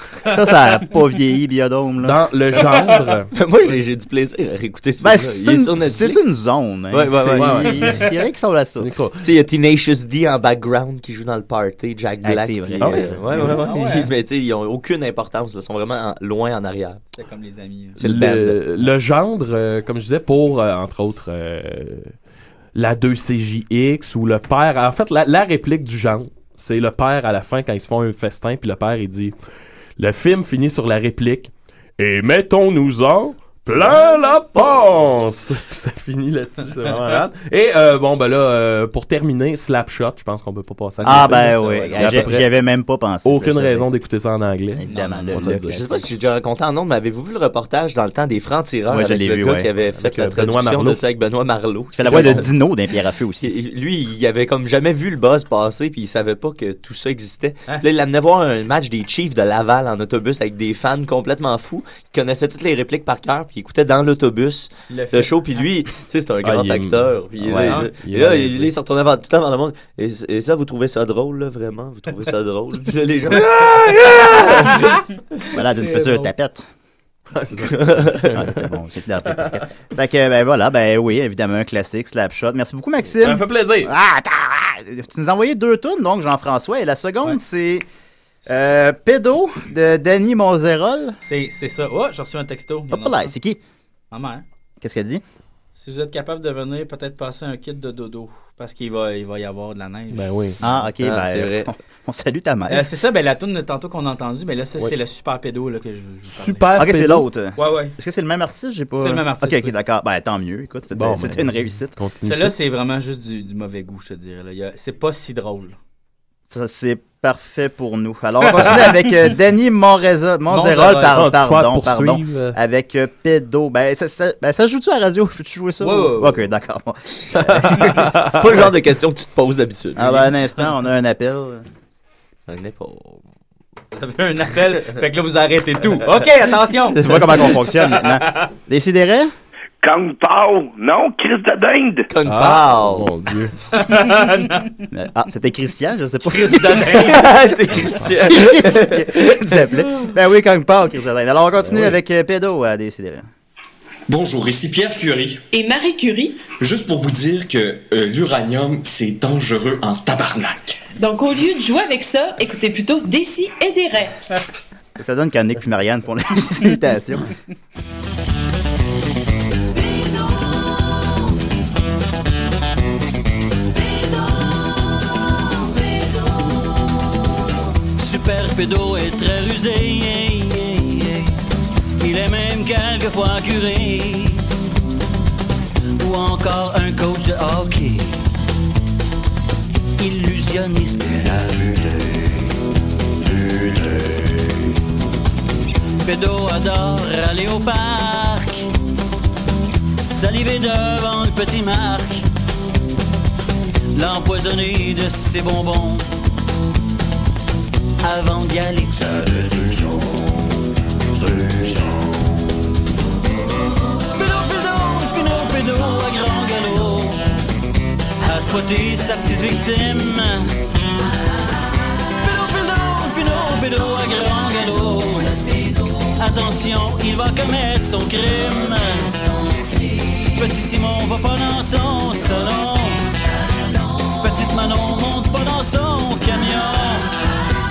Ça, ça a pas vieilli, Biodome. Là. Dans le genre. Moi, j'ai- j'ai du plaisir à réécouter ce Ben, film-là. Il est c'est sur une, Netflix. c'est une zone. Hein. Ouais, ouais, C'est- ouais. Il il y a rien qui semble à ça. Tu sais, il y a Tenacious D en background qui joue dans le party, Jack Ah, Black. c'est vrai. puis- Ah, ouais, C'est ouais, vrai. ouais, Ah ouais. ouais. Mais tu sais, ils ont aucune importance. là. Ils sont vraiment en- loin en arrière. C'est comme les amis. hein. C'est le band. le, le genre, euh, comme je disais, pour, euh, entre autres, euh, la 2CJX ou le père. En fait, la, la réplique du genre, c'est le père à la fin quand ils se font un festin, puis le père, il dit Le film finit sur la réplique Et mettons-nous-en plein la panse Puis ça finit là-dessus, c'est vraiment malade. Et euh, bon, ben là, euh, pour terminer, Slapshot, je pense qu'on peut pas passer à Ah, côté, ben là, ça, oui. ouais. À peu J'ai- près J'avais même pas pensé. Aucune ça, ça. raison d'écouter ça en anglais. Évidemment, On le- va se le le- dire. Je sais pas si j'ai déjà raconté en nombre, mais avez-vous vu le reportage dans le temps des francs-tireurs Ouais, je avec l'ai le vu, gars ouais. qui avait fait Avec, la euh, Benoît traduction de Marleau. ça avec Benoît Marleau? Il fait la voix de Dino d'un Pierre à feu aussi. Puis, lui, il avait comme jamais vu le buzz passer, puis il savait pas que tout ça existait. Hein? Là, il l'amenait voir un match des Chiefs de Laval en autobus avec des fans complètement fous. Il connaissait toutes les répliques par cœur, puis il écoutait dans l'autobus le, fait. show. Puis lui, tu sais, c'est un Ah, grand il est- acteur. Puis il- Ouais. il- Ah, il- il est là, malaisé. il, il se retournait avant, tout le temps vers le monde. Et, et ça, vous trouvez ça drôle, là, vraiment? Vous trouvez ça drôle? Puis là, les gens... Voilà, d'une C'est future bon. tapette. Ouais, ah, c'est ça. c'était bon, c'est clair, t'es pas clair. Fait que, ben voilà, ben oui, évidemment, un classique, Slapshot. Merci beaucoup, Maxime. Ça me fait plaisir. Ah, attends, ah, tu nous as envoyé deux tunes, donc, Jean-François, et la seconde, c'est euh, Pédo de Danny Monzerol. C'est c'est ça. Oh, j'ai reçu un texto. Il y en a Hop là, un. c'est qui? Ma mère. Qu'est-ce qu'elle dit? Si vous êtes capable de venir, peut-être passer un kit de dodo. Parce qu'il va, il va y avoir de la neige. Ben oui. Ah, ok, Ah, c'est ben, vrai. on, on salue ta mère. Euh, c'est ça, ben, la toune de tantôt qu'on a entendue, mais là, ça, Oui. c'est le super pédo là, que je, je vous parlais. Ok, c'est l'autre. Ouais, ouais. Est-ce que c'est le même artiste? J'ai pas... C'est le même artiste, Ok, ok, oui. d'accord. Ben, tant mieux. Écoute, c'était Bon, c'était ben, une réussite. Celle-là, c'est vraiment juste du, du mauvais goût, je te dirais. là. Il y a- C'est pas si drôle. Ça, c'est parfait pour nous. Alors, on continue avec euh, Danny Monreza- Monzerol, Monzerol. par- Ah, tu pardon, vas pardon, poursuivre. avec euh, Pédo. Ben, ça, ça, ben, ça joue-tu à la radio? Peux-tu jouer ça? Ouais, ou- ouais, ouais. Ok, d'accord. Bon. c'est pas le genre de question que tu te poses d'habitude. Ah, ben, un instant, on a un appel. Un épaule. Vous avez un appel, fait que là, vous arrêtez tout. OK, attention! tu vois comment on fonctionne maintenant. Décidérez? Kung Pao! Non, Chris de Dinde! Kung Ah, Pao. mon Dieu. Euh, Ah, c'était Christian, je sais pas. Chris Delaine. c'est Christian. Il s'appelait. Ben oui, quand il parle, Christian. Delaine. Alors, on continue avec euh, Pédo à décider. Bonjour, ici Pierre Curie. Et Marie Curie, Juste pour vous dire que euh, l'uranium, c'est dangereux en tabarnak. donc au lieu de jouer avec ça, écoutez plutôt des si et des raies. Ça donne qu'Annick et Marianne font les imitations. Super pédo est très rusé. Il est même quelquefois curé. Ou encore un coach de hockey. Illusionniste à vue d'œil. Vue d'œil. Pédo adore aller au parc. Saliver devant le petit Marc. L'empoisonner de ses bonbons avant d'y aller. Sa destruction, destruction. Pédo, pédo, pédo, pédo, à grand galop, à spotter sa petite victime. Pédo, pédo, pédo, pédo, à grand galop, attention, il va commettre son crime. Petit Simon va pas dans son salon. Petite Manon monte pas dans son camion.